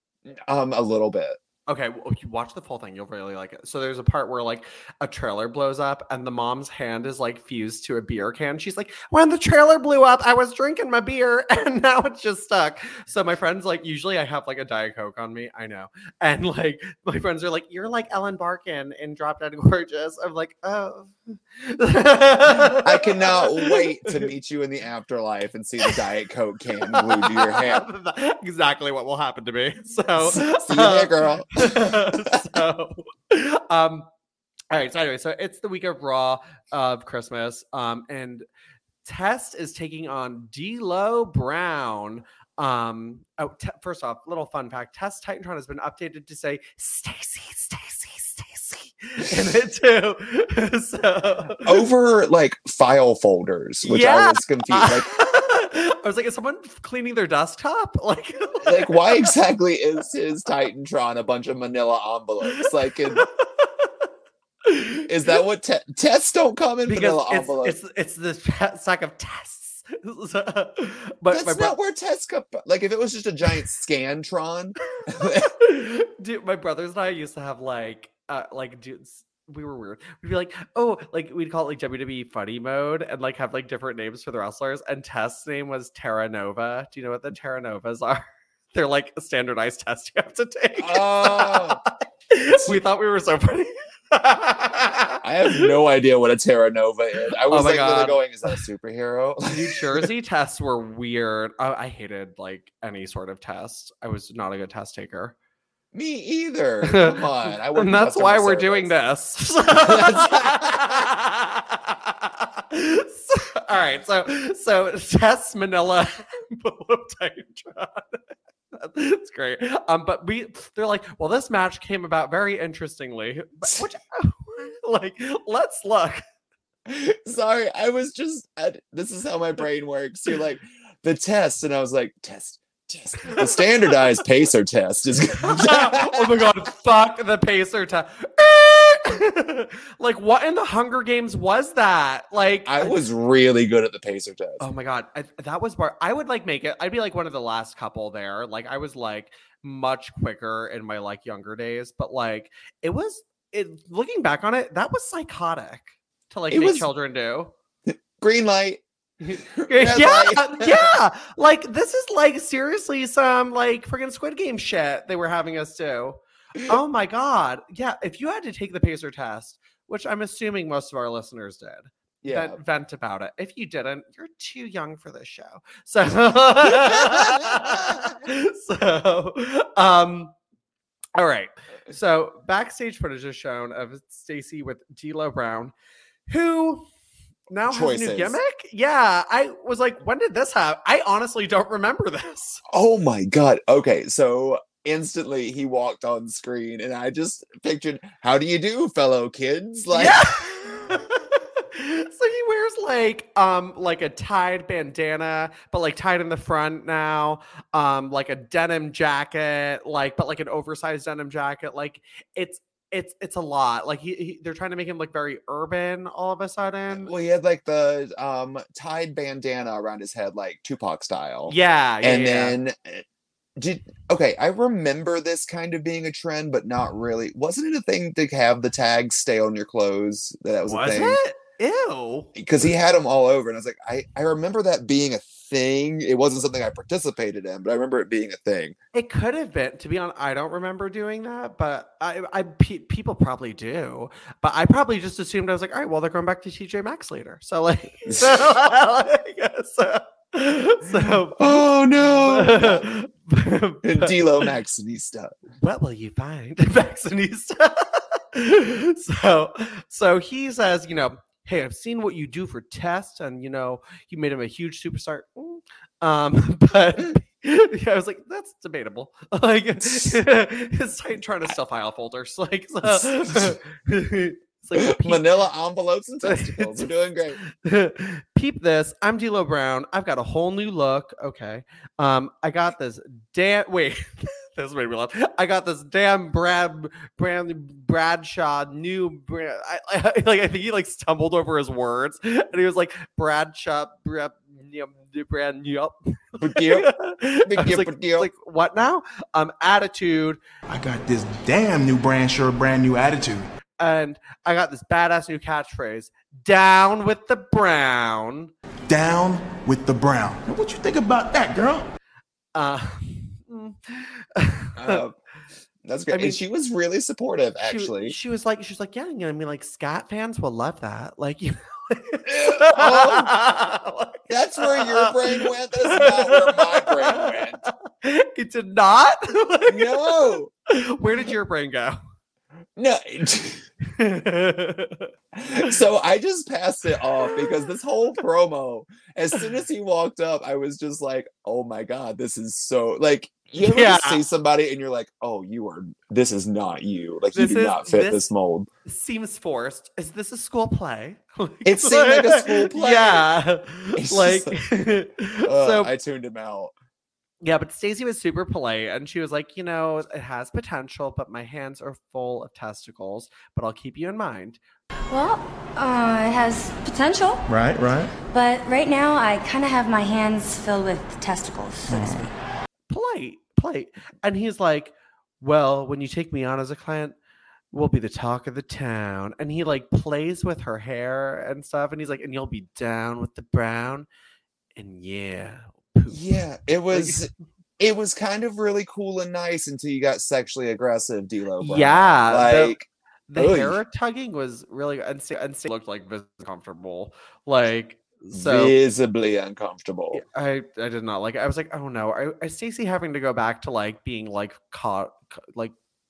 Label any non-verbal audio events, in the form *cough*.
Um, a little bit. Okay, well, you watch the full thing, you'll really like it. So there's a part where like a trailer blows up and the mom's hand is like fused to a beer can. She's like, "When the trailer blew up, I was drinking my beer *laughs* and now it's just stuck." So my friends like usually I have like a diet coke on me. I know, *laughs* and like my friends are like, "You're like Ellen Barkin in Drop Dead Gorgeous." I'm like, "Oh." I *laughs* cannot wait to meet you in the afterlife and see the Diet Coke can glued to your hand. exactly what will happen to me. So See you um, there, girl. *laughs* so um all right so anyway so it's the week of raw of christmas um and test is taking on D'Lo brown um oh te- first off little fun fact test titantron has been updated to say stacy stacy stacy *laughs* in it too *laughs* so Over like file folders, which I was confused. Like, I was like, is someone cleaning their desktop? *laughs* Like, like why *laughs* exactly is his Titantron a bunch of manila envelopes? Like in, is that what te- tests don't come in because manila it's, envelopes? it's it's this pa- *laughs* sack of tests. but That's my, not where tests come. Like if it was just a giant Scantron, bro- dude, my brothers and I used to have like uh like dudes. We were weird. We'd be like, oh, like we'd call it like WWE funny mode and like have like different names for the wrestlers. And Test's name was Terra Nova. Do you know what the mm. Terra Novas are? *laughs* They're like a standardized test you have to take. oh, *laughs* we thought we were so funny. I have no idea what a Terra Nova is. I oh was Oh like God. going, is that a superhero? New *laughs* Jersey tests were weird. I, I hated like any sort of test. I was not a good test taker. Me either. *laughs* Come on. I and that's why we're doing this. *laughs* *laughs* All right, so so Test Manila envelope Titantron. That's great. Um, but we they're like, well, this match came about very interestingly. But which like, let's look. Sorry, I was just. I, this is how my brain works. You're like the test, and I was like, test, test. *laughs* The standardized pacer test is. *laughs* *laughs* oh my god, fuck the pacer test. like what in the Hunger Games was that? Like I was really good at the pacer test. Oh my god, I, that was bar. I would like make it. I'd be like one of the last couple there. Like I was like much quicker in my like younger days, but like it was. It looking back on it, that was psychotic to like It make was- children do. Green light. *laughs* yeah, *laughs* yeah. Like this is like seriously some like freaking Squid Game shit they were having us do. Oh my god, yeah. If you had to take the pacer test, which I'm assuming most of our listeners did, Yeah. vent, vent about it. If you didn't, you're too young for this show. So, *laughs* so, um, all right. So backstage footage is shown of Stacy with D'Lo Brown, who now has a new gimmick. Yeah, I was like, when did this happen? I honestly don't remember this. Oh my god. Okay, so instantly he walked on screen, and I just pictured, "How do you do, fellow kids?" *laughs* Like, yeah. *laughs* so he wears like um like a tied bandana but like tied in the front now um like a denim jacket like but like an oversized denim jacket like it's it's it's a lot like he, he they're trying to make him look very urban all of a sudden. Well, he had like the um tied bandana around his head, like Tupac style. yeah, yeah and yeah. then uh, did okay i remember this kind of being a trend but not really. Wasn't it a thing to have the tags stay on your clothes that was, was a thing? it? Ew. Because he had them all over and i was like I, I remember that being a thing it wasn't something i participated in but i remember it being a thing It could have been. To be honest, I don't remember doing that, but I, I pe- people probably do. But I probably just assumed I was like, all right, well, they're going back to TJ Maxx later. So like, *laughs* so, *laughs* like, so, so oh no *laughs* and D'Lo Maxinista. what will you find, Vaccinista? so, so he says, you know, hey, I've seen what you do for tests, and you know, you made him a huge superstar. Mm. Um, *laughs* but *laughs* *laughs* yeah, I was like, that's debatable. Like, it's like trying to stuff file folders. Like, so, it's like peep, Manila envelopes and testicles. We're doing great. peep this. I'm D'Lo Brown. I've got a whole new look. Okay. Um, I got this damn wait. This made me laugh. I got this damn Brad Brand Bradshaw new brand. I, I *laughs* like. I think he like stumbled over his words, and he was like Bradshaw Brad brand yup. Big *laughs* deal. I Big deal, like, deal. like what now? Um, attitude, I got this damn new brand shirt, brand new attitude. and I got this badass new catchphrase: "Down with the brown." Down with the brown. What you think about that, girl? Uh, *laughs* mm. Uh, *laughs* that's great. I mean, and she was really supportive, actually. she was like, she was like, yeah, you know, I mean, like, scat fans will love that. Like, you *laughs* Oh. *laughs* That's where your brain went. That's not where my brain went. It did not. No, Where did your brain go? no. so I just passed it off because this whole promo, as soon as he walked up, I was just like, "Oh my god, this is so like." You ever Yeah. just see somebody and you're like, oh, you are. This is not you. Like you This do is- not fit this- this, mold. Seems forced. Is this a school play? *laughs* It seemed like a school *laughs* play. Yeah. *laughs* It's like just Uh, so I tuned him out. Yeah, but Stacy was super polite and she was like, you know, it has potential, but my hands are full of testicles, but I'll keep you in mind. Well, uh, it has potential, Right, right. but right now I kind of have my hands filled with testicles, so to speak. Polite, polite. And he's like, well, when you take me on as a client, we'll be the talk of the town. And he like plays with her hair and stuff. And he's like, and you'll be down with the brown. And yeah. poop." Yeah, it *laughs* was. It was kind of really cool and nice until you got sexually aggressive, D'Lo. Brown. Yeah, like The Oy. hair tugging was really. And, and looked like visibly comfortable. Like, so. visibly uncomfortable. I I did not like it. I was like, oh no, I, I Stacy having to go back to like being like caught like